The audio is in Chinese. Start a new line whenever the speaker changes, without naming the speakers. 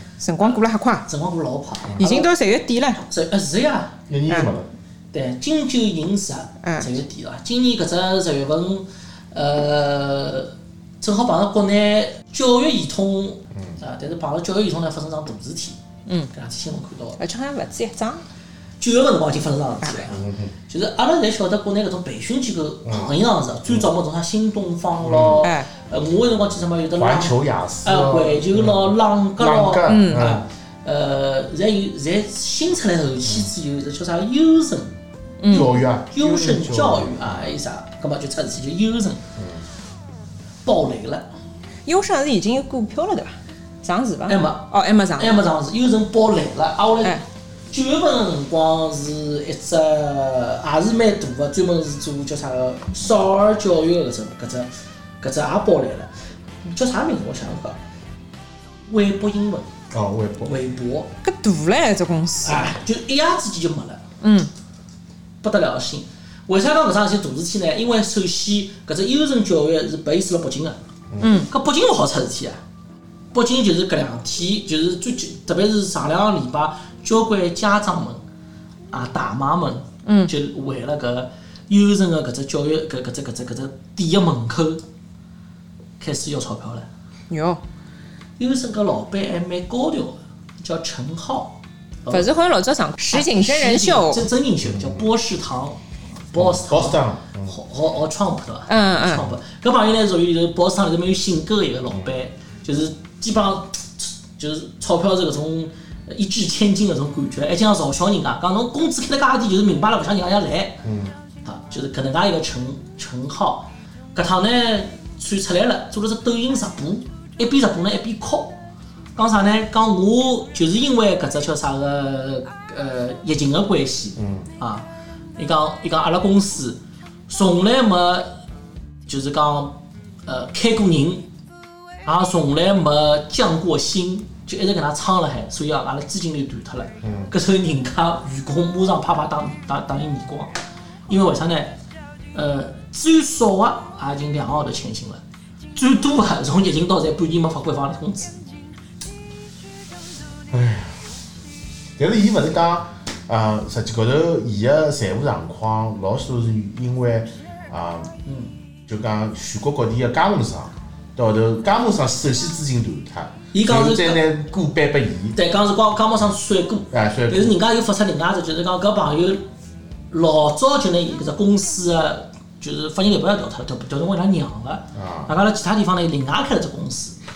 辰光过了很快，
辰光过老快，
已经到十月底了。
十呃是呀，
一年
哎
没了，
对，金九银十，
嗯
十月底了。今年搿只十月份，呃，正好碰着国内教育系统，啊，但是碰着教育系统呢发生桩大事体，
嗯，
搿两天新闻看到的，
而且好像勿止一桩。
九月份辰光已经发生桩事体了。
嗯嗯
就是阿拉侪晓得国内搿种培训机构
嗯
行业上是最早么种啥新东方咯，
哎，
呃，我有辰光记什么有的
嗯，
浪
环，球雅思
呃，
咯，
环球咯，浪格
哦浪
咯，
干，
嗯
嗯，
呃，现在有现在新出来后期子有一只叫啥优胜
教育啊，
优胜教
育，
育啊，还有啥，搿么就出事体就优胜爆雷了，
优尚是已经有股票了对伐？上市伐？
还没
哦，还没上。
还哎没上市，优胜爆雷了，啊，我来
哎。
九月份的辰光是一只也是蛮大个，专门是做叫啥个少儿教育的搿只搿只搿只也爆来了，叫啥名字？我想想看，微博英文，
哦，微博，
微博
搿大唻，这公司。
啊，就一夜之间就没了，
嗯，
不得了的心。为啥讲搿桩事体大事体呢？因为首先搿只优胜教育是 base 辣北京个，
嗯，
搿北京勿好出事体啊。北京就是搿两天，就是最近，特别是上两个礼拜，交关家长们啊大妈们，
嗯
就围了搿优胜个搿只教育搿搿只搿只搿只店个门口，开始要钞票了。
哟，
优胜搿老板还蛮高调个，叫陈浩，啊
勿是好像老早上实景真人秀。
真真人秀叫波士堂，Boss
好当，嗯
好好好 Trump 对伐？
嗯嗯
Trump 搿朋友呢属于就是 boss 厂里头蛮有性格的一个老板，就是基本上就是钞票是搿种呃一掷千金搿种感觉，还经常嘲笑人家，讲侬工资开得介低，就是明摆了勿想人家来。
嗯，
啊，就是搿能介一个陈陈浩，搿趟呢算出来了，做了只抖音直播，一边直播呢一边哭，讲啥呢？讲我就是因为搿只叫啥个呃疫情的关系，
嗯
啊，伊讲伊讲阿拉公司从来没就是讲呃开过人，也从来没降过薪，就一直搿能撑辣海，所以啊阿拉资金链断脱了。搿时候人家员工马上啪啪打打打伊耳光，因为为啥呢？呃，最少个也已经两个号头欠薪了，最多个从疫情到现在半年没发发放工资。
但是伊勿是讲，啊，实际高头伊个财务状况老许多是因为啊，
嗯
就讲全国各地个加盟商，到后头加盟商首先资金断
伊
脱，
讲
然后
是
再拿股颁拨伊，
对，讲是光讲没上甩锅，
啊，所
但
以
是人家又发出另外一只，就是讲搿朋友老早就拿伊搿只公司个就是法人代表也调脱了，调调成为伊拉娘了。
啊
外加辣其他地方呢，另外开了只公司，